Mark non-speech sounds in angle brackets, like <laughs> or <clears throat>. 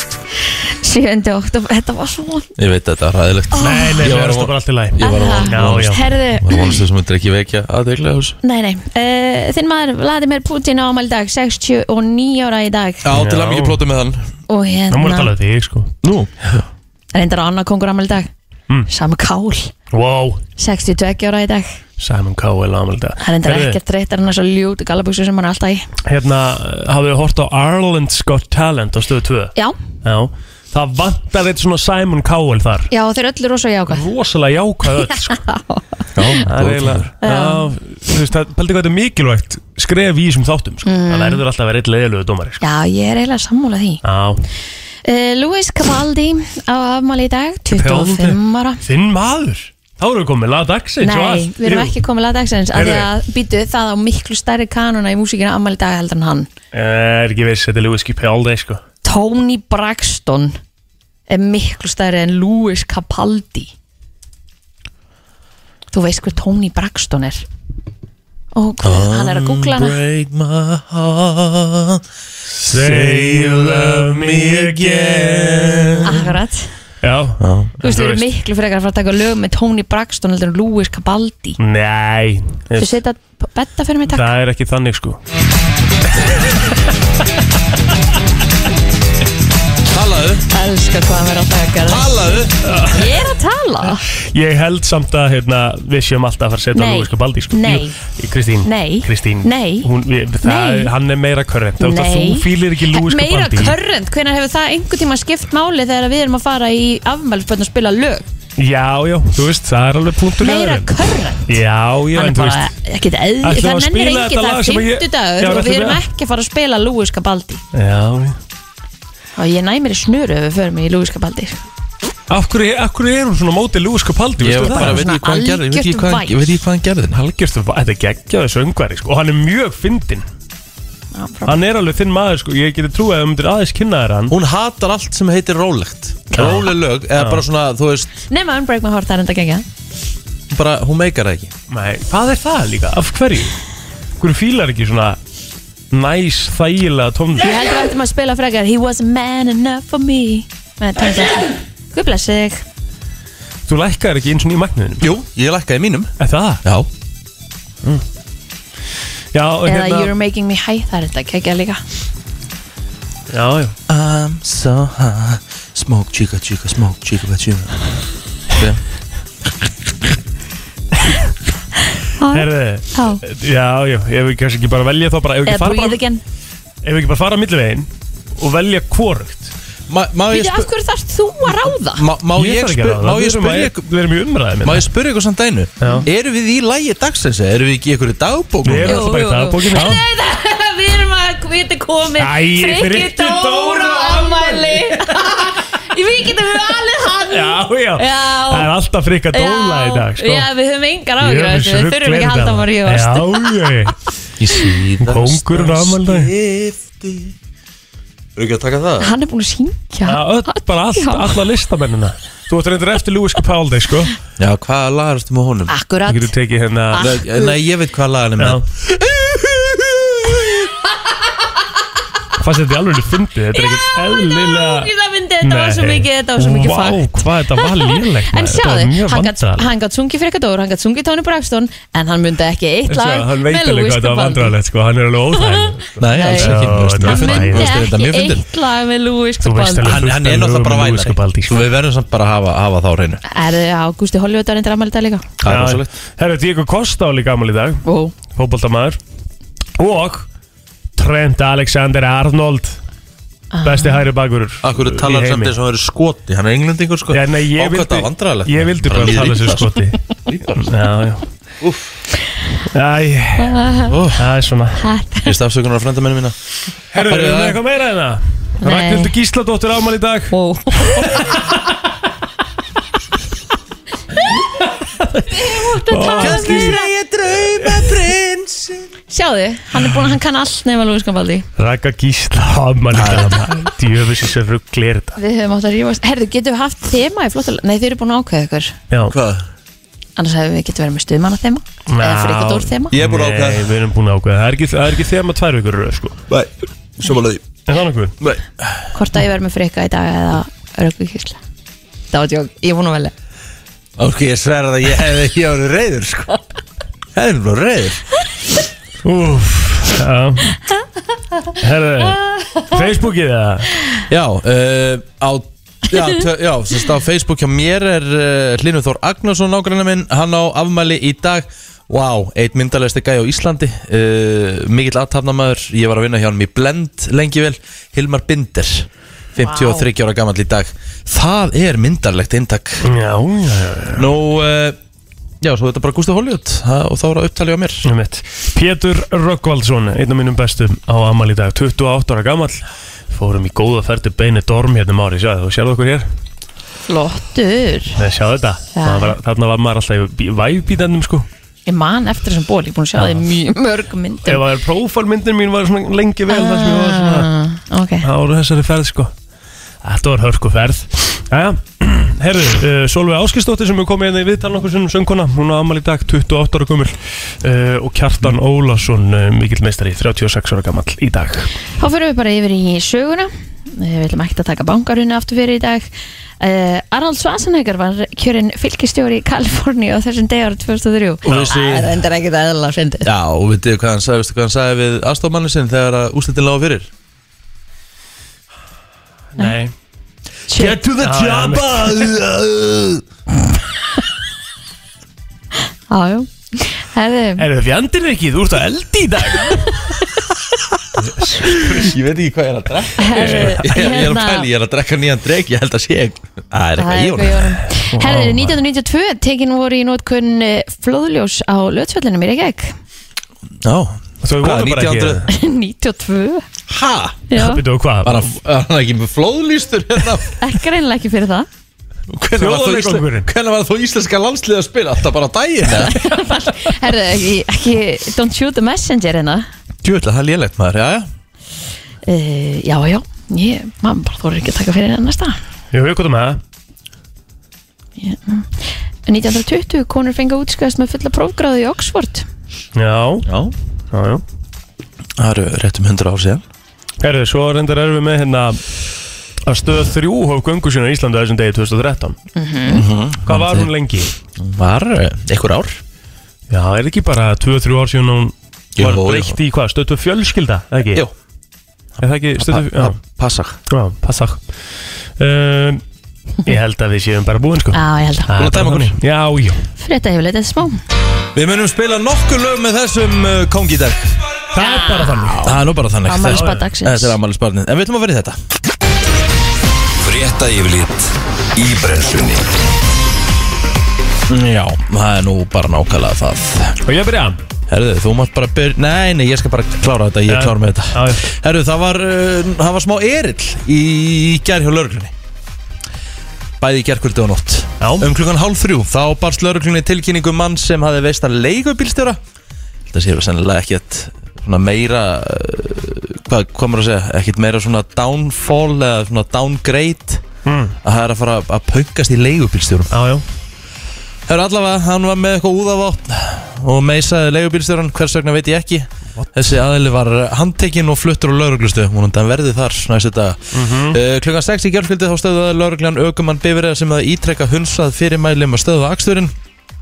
7. oktober, þetta var svo vond. Ég veit þetta, ræðilegt Nei, nei, Ég mér var finnst að- það bara allt í lagi Ég var að Aha. vona- Já, já. Herðu, var vonast þessum myndir ekki vekja aðdeglega hús nei, nei uh, Þinn maður, Vladimir Putin á ámæli dag 69 ára í dag Já, til að mikið plóti með hann Nú Og múið að hérna, tala um þig, sko Nú, reyndar á annað kongur ámæli dag Mm. Sam Kál, Wow, 62 ára í dag Simon Cowell ámaldi Það er reyndar ekkert reytar en þessu ljútu galabuksu sem hann er alltaf í Hérna, hafið þið hort á Ireland's Got Talent á stöðu 2 Já, Já Það vantar eitt svona Simon Cowell þar já þeir eru öllu rosa jákvæð Rosalega jákvæð öll, <laughs> sko Það er eiginlega Já, þú veist, það pældi hvað þetta er mikilvægt Skref í þessum þáttum, sko Mm. Það verður alltaf að vera eitt leiðilegu dómari, sko Já, ég er eiginlega sammála því Já, uh, Louis Cavaldi á afmæli í dag 25 ára þinn maður Þá erum við komið laga dagsins og Nei, allt. við erum Jú. ekki komið lagdagsins af því Heyrðu. að býtu það á miklu stærri kanuna í músíkina afmæli í dag heldur en hann Eh, Er ekki viss, þetta er Lewis Capaldi, sko Tony Braxton er miklu stærri en Louis Capaldi Þú veist hver Tony Braxton er Ó, hvað, hann er að googla hana Break my heart Say you love me again Akkurat, Já Mm. þú veist, við erum miklu frekar að fara að taka lög með Tony Braxton heldur en Louis Capaldi Nei Þú setja betta fyrir mig takk Það er ekki þannig sko Talaðu, Elskar hvað hann verður alltaf að taka talaðu það Ég er að tala Ég held samt að hérna, við séum alltaf að fara að setja Nei. Lúi Skabaldi sko. Nei. Jú, Kristín Nei. Kristín Nei. hún, við, það, Nei. Hann er meira körrent Þú, Nei. þú fýlir ekki Lúi Meira Skabaldi körrent, hvenær hefur það einhver tíma skipt máli þegar við erum að fara í afmælspöld og spila lög Já, já, þú veist, það er alveg punktur hjá Meira þeim. körrent Já, já, Hann er en þú bara veist ekkert eð Ætlum við Það að nennir spila engin þetta það lag er sem ég- Já, fimmtudagur og ætlum við erum við- ekki að fara að spila Lúi Skabaldi Já, og ég næ mér í snuru ef við förum í Lúi Skabaldi af hverju, af hverju er hún svona mótið Lúi Skabaldi Ég bara veit ekki hvað Svona hann gerði Ég veit ekki algjört hvað hann- ég veit ekki hvað hann gerði Halgjörstu, þetta er geggjaði söngvari sko. Og hann er mjög fyndinn Hann er alveg þinn maður sko. Ég geti trúið að þú myndir aðeins kynna þér hann Hún hatar allt sem heitir rólegt Róleg lög, eða bara svona, þú veist Nefn að Unbreak My Heart það er enda að gengja bara, Hún meikar það ekki Nei, hvað er það líka? Af hverju? Hverju fílar ekki svona næs, þægilega tónlist? Ég heldur að við ættum að spila frekar He was a man enough for me með tónlist Guð bless sig Þú lækkar ekki eins og nýjum magniðinum Jú, ég lækkaði mínum Er það? Mm. Já, Já, eða You're making me high það er enda að gegja líka já, já I'm so high Smoke chica chica, smoke chica chica okay. Herðu, Þá. já, já, ef við kannski ekki bara velja þá bara Ef við ekki Eða fara, breathe bara, again ef við ekki bara fara á millivegin og velja hvorugt Má, má ég, Býtu, af spu hverju þarf þú að ráða? má, má ég, þarf ekki spu að ráða, má við ég erum að- spurja ykkur Við erum í umræðum Má hérna. ég spurja ykkur samt einu Já. Erum við í lægi dagsins eða Erum við ekki í ykkur í dagbókum Við erum alltaf bara í dagbókinu Já. Við erum að, við erum komin Æ, Frikki Dóra ammæli <laughs> Við getum við alveg hann Já, já, Já. það er alltaf frikka dóla í dag sko. Já, við höfum engar Ég ágjur er með Við þurfum sruggleði ekki að halda dag. maður í hérna. Já, oss já, já. Í síðan Kóngurinn á afmæli. Skipti Erum við ekki að taka það? Hann er búin að syngja Já, öll, bara allt, alla listamennina Þú ert reyndir eftir Lewis Capaldi, sko Já, hvaða lag erstu með honum? Þú Akkurat getur tekið hérna Ah. Nei, Nei, ég veit hvaða lag hann er Já. með Fannst þetta í alveg fyndið Þetta er ekkert eðlilega Það myndi, þetta var svo Nei. mikið, þetta var svo mikið Vá, fakt hvað þetta var lélegt En maður. Þetta var sjáðu, mjög hann gat, vandræðalegt. hann gat sungið fyrir eitthvað dór, hann gat sungið Tony Braxton En hann myndi ekki eitt Þessi að lag Hann veit með alveg hvað Louis þetta var Capaldi. vandræðilegt, sko Hann er alveg <laughs> óþægileg sko. Nei, alls Nei. ekki Já, Mér finnst- þetta mér var Nei, Þú veist alveg- finnst- mér finnst þetta mjög fyndin Hann, Hann myndi ekki eitt lag með Louis Capaldi hann er náttúrulega bara Lúi Skabaldi, vælari sko. Svo við verðum samt bara að hafa, hafa þá á hreinu Er það Ágústi Hollywood að reyndir afmæli í dag líka? Það er Já. rosalegt Herra, Diego Costa á líka gamal í dag Ó, Fótboltamaður Og Trent Alexander Arnold Ah. Besti hægri bakurur <laughs> Akkur talar samt eins og hann verið skoti, hann er englendingur sko Já, nei, ég vildi, vildi, ég vildi bara tala sér skoti Já, já Æ, það er svona Ég veist afsökunar á frændamennu mína Herru, erum Herru, við það- með eitthvað meira en það? Nei. Ragnhildur Gísladóttir ámæli í dag ó Þið máttu tala skýt. meira ég drauma prinsin Sjáðu, hann er búin að hann kann allt nema Lúi Skambaldi Raka gísla Hamann Djöfis þessu ruggli er þetta Við höfum átt að rífast Herðu, getum við haft þema í flottal Nei, þið eru búin að ákveða ykkur Já Hvað? Annars hefum við getum verið með stuðmanna þema Eða Já. fyrir ykkur dór þema Ég er búin að Nei, ákveða við erum búin að ákveða Það er ekki, það er ekki þema tvær vikur í röð, sko Nei, samanlega því Er það nokkuð? Nei Hvort að ég verið með frikka í dag eða Röggu kísla Það var tjók, ég er búin að velja Ok, ég sverða að ég hefði ekki árið reyður sko Það er bara reyður Úf Já Herðu Facebookið það Já, uh, á Já, tö- já sérst á Facebook hjá mér er uh, Hlynur Þór Agnarsson nágrannar minn hann á afmæli í dag Wow, eitt myndalegasti gæi á Íslandi uh, mikill aðtapnamaður ég var að vinna hjá hann í Blend lengi vel Hilmar Binder 53 ára gamall í dag Það er myndalegt inntak Já, já, já Nú, uh, já, svo er þetta bara Gustaf Hollywood það- og þá er að upptalja á mér Einmitt. Pétur Röggvaldsson, einn af mínum bestum á Amal í dag, 28 ára gamall fórum í góða ferdi beinu dorm hérna um ári, sjáðu, þú sjáðu okkur hér Flottur Nei, sjáðu þetta, Já. Maður var, þarna var maður alltaf í væfbítendum sko Ég man eftir þessum ból, ég er búin að sjá þig í mjög mörg myndum ef að prófálmyndin mín var svona lengi vel þar sem ég var svona ah, Ok, ára þessari ferð sko Þetta var hörku ferð Jæja, <clears throat> herðu, uh, Solveig Áskistóttir sem er komið hérna í viðtal nokkur sinnum sönguna hún á amal í dag, 28 ára gömul uh, og Kjartan Ólason, uh, mikill meistari 36 ára gamall í dag Þá fyrir við bara yfir í söguna Eh, Við ætlum ekkert að taka bankarunni aftur fyrir í dag uh, Arnold Schwarzenegger var kjörinn fylgistjóri í Kaliforni á þessum degi árið 2003 Og þessi- Það endur ekkert aðeðla að fyndi Já, og veitu hvað hann sagði, veistu hvað hann sagði við aðstofmanni sinn þegar að úslitin lága <laughs> fyrir Nei Get to the Já, já, job uh, <laughs> uh. Jájú Herðu, Eru fjandinn ekki, þú ert að eldi í dag Ég veit ekki hvað ég er að <laughs> drekka <laughs> Ég herðu ég er að hérna, pæli, ég er að drekka nýjan dreg Ég held að sé ekki Það er eitthvað Það er í eitthvað í honum honum. Herðu, 1992 tekin voru í nótkunn eh, flóðljós á löðsvöllunum í <laughs> Reykjavík Já Svo við Hvað, vorum bara 1900? ekki 92 Ha? Já, Býtu og hvað? Var hann- var hann ekki með flóðlýstur hérna? ekki reynilega ekki fyrir það Hvernig var þó íslenska, Þjóðleikvangurinn. hvernig var þó íslenska landslið að spila? Alltaf bara á daginn eða? Herðu, ekki, ekki Don't shoot the messenger hérna Djöðlega, það er lélegt maður, já, já Uh, já, já, ég, maður bara þóra ekki að taka fyrir hérna hennar stað. Jú, við komum með það mm. 1920, konur fengi að útskæðast með fulla prófgráðu í Oxford. Já, Já, já, já það eru rétt um 100 ár síðan Herðu, svo reyndar erum við með hérna að stöða þrjú hóf göngu sína í Íslandi á þessum degi 2013 Hvað var hún lengi? Mhm. Var eh, einhver ár? Já, er ekki bara 2-3 ár síðan hún Jú, var jú. breytt í hvað? Stöðu fjölskylda, eða ekki? Jú, Er það ekki stöðu pa- fjölskylda? passa Já, já, passa um, Ég held að við séum bara búin sko Já, ég held að. Það er Búin að bara dæma okkur? þannig. Já, já Frétta hefur leitað smá. Við munum spila nokkur lög með þessum uh, kongi í dag Það er bara þannig Það er nú bara þannig Ammali Þetta- spart dagsins. Þetta er ammali sparnin En við ætlum að vera í þetta Frétta yfirlit í brennslunni Já, það er nú bara nákvæmlega það Og ég byrja Herðu, þú mátt bara byrja Nei, nei, ég skal bara klára þetta, ég Já. er klár með þetta Já, já. Herðu, það var, uh, það var smá erill í gær hjá lauruglunni Bæði í gærkvöldi og nótt Já. Um klukkan hálf þrjú Þá barst lauruglunni tilkynningu um mann sem hafði veist að leigubílstjóra Þetta séu sennilega ekkert svona meira uh, Hvað komur að segja? Ekkert meira svona downfall eða svona downgrade Mm. Að það er að fara að pöngast í leigubílstjórum Já, já Hörru allavega, hann var með eitthvað úðavátt og meisaði leigubílstjóran, hvers vegna veit ég ekki Þessi aðili var handtekinn og fluttur á lauruglustu Múnandi hann verði þar næstu dag mm Mm-hmm. Mhm. Klukkan 6 í gerfkvöldi þá stöðuði lauruglan aukumann bifrið sem að ítrekka hunsað fyrirmæli um að stöðva aksturinn